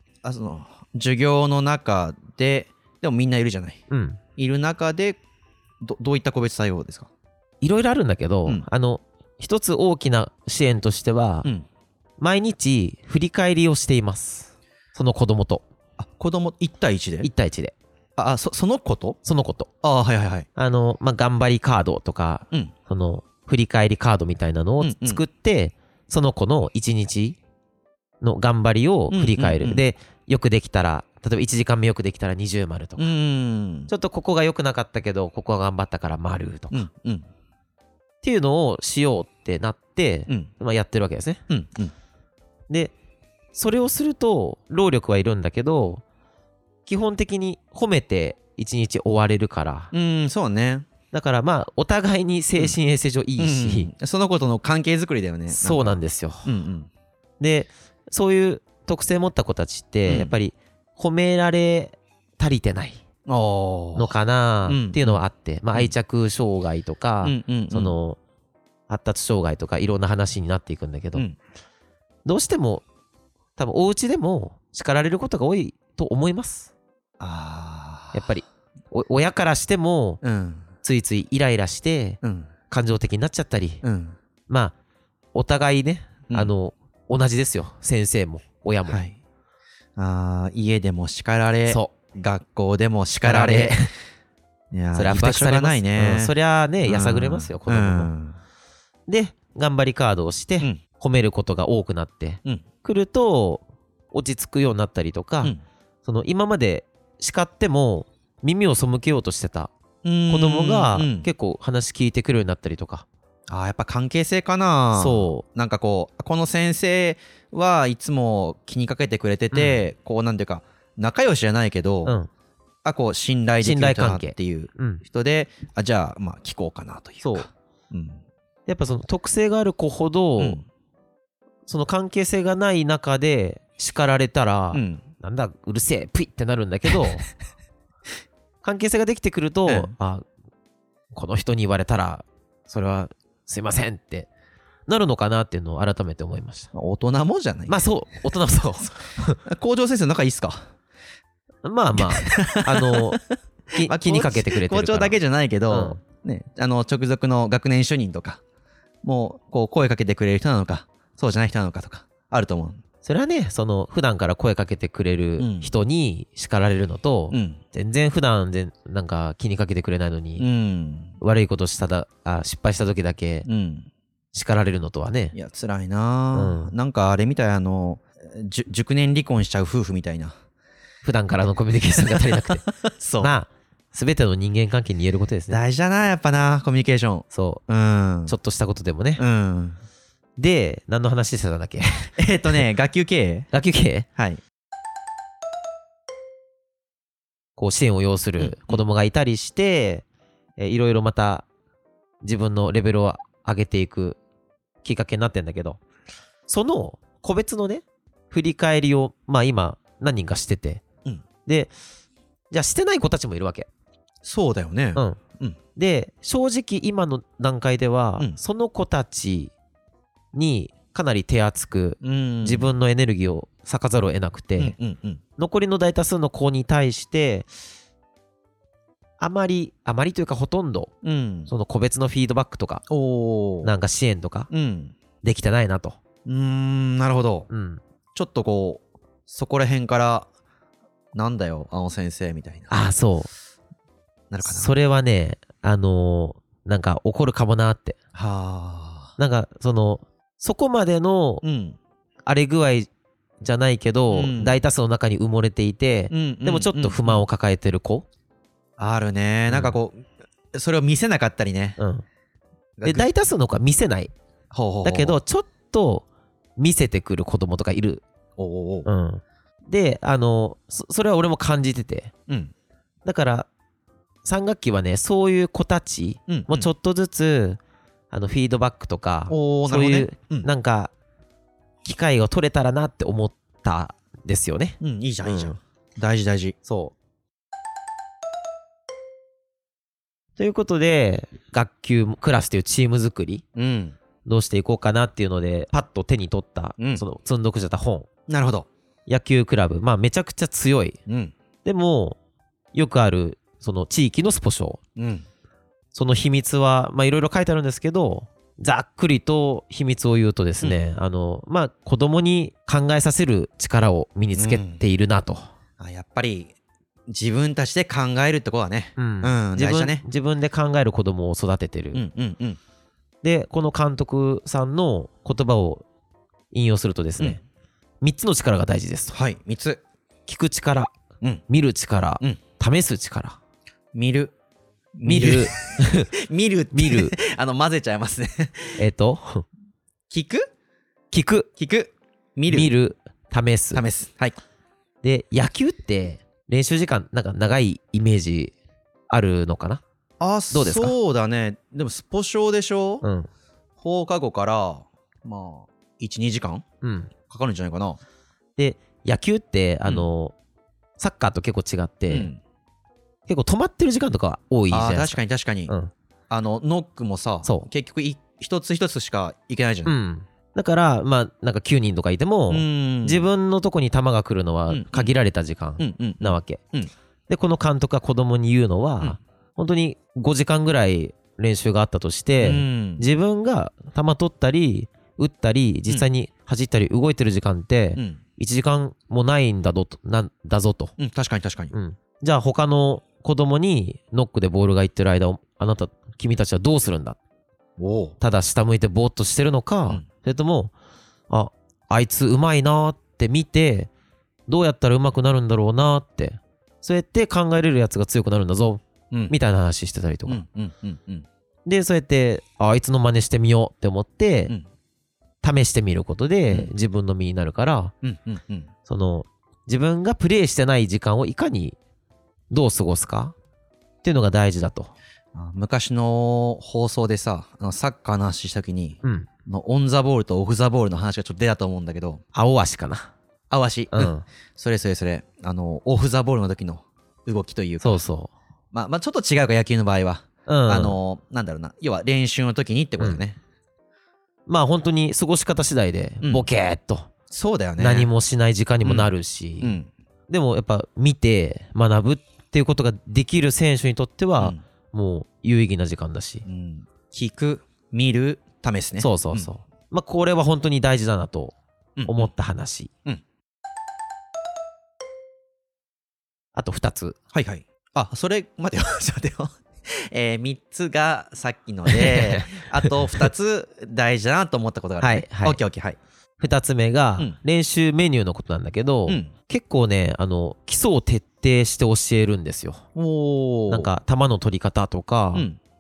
あその授業の中ででもみんないるじゃないうんいる中でどどういった個別対応ですかいろいろあるんだけど、うんあの一つ大きな支援としては、うん毎日振り返りをしていますその子供とあ子供1対1で1対1でああそその子とその子とああはいはいはいあの、まあ、頑張りカードとかうんその振り返りカードみたいなのをうんうん作って、その子の1日の頑張りを振りう返る、んうんうんでよくできたら例えば1時間目よくできたら20丸とうか、ーんちょっとここが良くなかったけどここは頑張ったから丸とか、うっんうんていうのをしようってなって、うんまあ、やってるわけですねうんうんでそれをすると労力はいるんだけど基本的に褒めて一日終われるから、うーんそうねだからまあお互いに精神衛生上いいし、うんその子との関係づくりだよねそうななんかんですようんうんでそういう特性持った子たちっうてんやっぱり褒められ足りてないああのかなうんっていうのはあって、まあ、うん愛着障害とか、うんうんうんその発達障害とかいろんな話になっていくんだけど、うんどうしても多分お家でも叱られることが多いと思いますああやっぱりお親からしてもうんついついイライラしてうん感情的になっちゃったり、うんまあお互いね、うんあの同じですよ先生も親も、はいあー家でも叱られそ学校でも叱られ叱いやー それ居場所がないね、うんそりゃあね、やさぐれますよ、子供も。もで、頑張りカードをして、うん褒めることが多くなってうんくると、落ち着くようになったりとか、その今まで叱っても耳を背けようとしてた子子供が結結構話聞いてくるようになったりとか、構あーやっぱ関係性かなそうなんかこうこの先生はいつも気にかけてくれてて、こうなんていうか仲良しじゃないけど、う、うんあこう信頼できる信人頼だっ関係ていううん、人であじゃあまあ聞こうかなというかそううんやっぱその特性がある子ほど、うんその関係性がない中で叱られたら、うんなんだうるせえプイってなるんだ けど関係性ができてくると、うんあこの人に言われたらそれはすいませんってなるのかなっていうのを改めて思いましたまあ大人もじゃない、まあそう大人もそう校長先生仲いいっすかま あまあ、あの、きまあ気にかけてくれてるから。校長だけじゃないけど、ね、あの直属の学年主任とかもうこう声かけてくれる人なのかそうじゃない人なのかとかあると思それはね、その、普段から声かけてくれるうん人に叱られるのと、ううん全然普段全、なんか気にかけてくれないのうに、ん悪いことしただ、あ、失敗した時だけうん叱られるのとはねい。や辛いなあ、うなんかあれみたいあのじゅ熟年離婚しちゃう夫婦みたいな普段からのコミュニケーションが足りなくて。 そまあ、すべての人間関係に言えることですね。大事だなやっぱなコミュニケーションそうんう。ちょっとしたことでもね。うんで、何の話してたんだっけえっと ね学級経営学級経営はいこう支援を要する子供がいたりして、えーいろいろまた自分のレベルを上げていくきっかけになってんだけど、その個別のね、振り返りを、まあ今何人かしてて、うんで、じゃあしてない子たちもいるわけ。そうだよねうん。うんで、正直今の段階では、うんその子たちにかなり手厚くうん自分のエネルギーを割かざるを得なくて、うんうんうん残りの大多数の子に対してあまりあまりというかほとんどうんその個別のフィードバックとかおおなんか支援とかうんできてないなと、うーんなるほどうん、ちょっとこうそこら辺からなんだよあの先生みたいなああそうなるかなそれはねあのーなんか怒るかもなってはあなんかそのそこまでのうん荒れ具合じゃないけど、うん大多数の中に埋もれていて、うんでもちょっと不満を抱えてる子、あるねなんかこうそれを見せなかったりねうん、で大多数の子は見せないほうほうほうだけどちょっと見せてくる子供とかいるおおおううん、であのそそれは俺も感じててうんだから3学期はねそういう子たちうんもちょっとずつ、あのフィードバックとかおおなるほどねうんなんか機会を取れたらなって思ったんですよねうんいいじゃんいいじゃうん大事大事そうということで学級クラスというチーム作りうんどうしていこうかなっていうのでパッと手に取った、うんその積んどくじゃった本なるほど野球クラブまあめちゃくちゃ強いうんでも、よくある、その地域のスポ少。うんその秘密は、まあいろいろ書いてあるんですけど、ざっくりと秘密を言うとですね、あの、まあ子供に考えさせる力を身につけているなと。あやっぱり自分たちで考えるってことはねうんうん自大事だ分ね自分で考える子供を育ててる。うんうんうんで、この監督さんの言葉を引用するとですね、3つの力が大事ですと。はい3つ聞く力、うん見る力、うん試す力、見る見る、見るって見 る、あの混ぜちゃいますねえっと、聞く聞く、聞く見る試す試すはいで野球って練習時間なんか長いイメージあるのかなあどうですかそうだねでもスポ少でしょ、うん放課後からまあ12時間うんかかるんじゃないかなで野球ってあの、サッカーと結構違って、うん結構止まってる時間とか多いじゃあなーいで確すかかに確かに、うんあのノックもさそう結局い一つ一つしかいけないじゃ、うんんだからまあなんか9人とかいても、ん自分のとこに球が来るのうはん限られた時間うんうんなわけ、うんでこの監督が子供に言うのは、うん本当に5時間ぐらい練習があったとしうて、ん自分が球取ったり打ったり実際に走ったり動いてる時間ってうん1時間もないんだぞとなんだぞと、うん確かに確かにうん、じゃあ他の子供にノックでボールが行ってる間をあなた君たちはどうするんだおおただ下向いてぼーっとしてるのか、うんそれともああいつうまいなーって見てどうやったらうまくなるんだろうなーってそうやって考えれるやつが強くなるんだぞうんみたいな話してたりとか、うんうんうんうんでそうやってああいつの真似してみようって思って、うん試してみることでうん自分の身になるからうんうんうんその自分がプレイしてない時間をいかにどう過ごすかっていうのが大事だと。あ昔の放送でさあのサッカーの話した時にうん、あのオン・ザ・ボールとオフ・ザ・ボールの話がちょっと出たと思うんだけど青足かな。あわし、ううん ん、それそれそれあのオフ・ザ・ボールの時の動きというかそうそまあ、まあちょっと違うか野球の場合は、う。うん、あのなんだろうな要は練習の時にってことだよね、まあ本当に過ごし方次第でうんボケーっとそうだよね何もしない時間にもなるし、うんでもやっぱ見て学ぶっていうことができる選手にとってはもう有意義な時間だし、うんうん聞く見る試すねそうそうそう、まあこれは本当に大事だなとうん、うん思った話、うんあと2つはいはい。あ、それ、待てよ、 ちょっと待てよ。えー、3つがさっきの で、あと2つ大事だなと思ったことがある、ね。はいはいオッケーオッケー、はい。 2つ目がうん練習メニューのことなんだけど、ん。結構ねあの基礎を徹底して教えるんですよおーなん、か球の取り方とか、うん。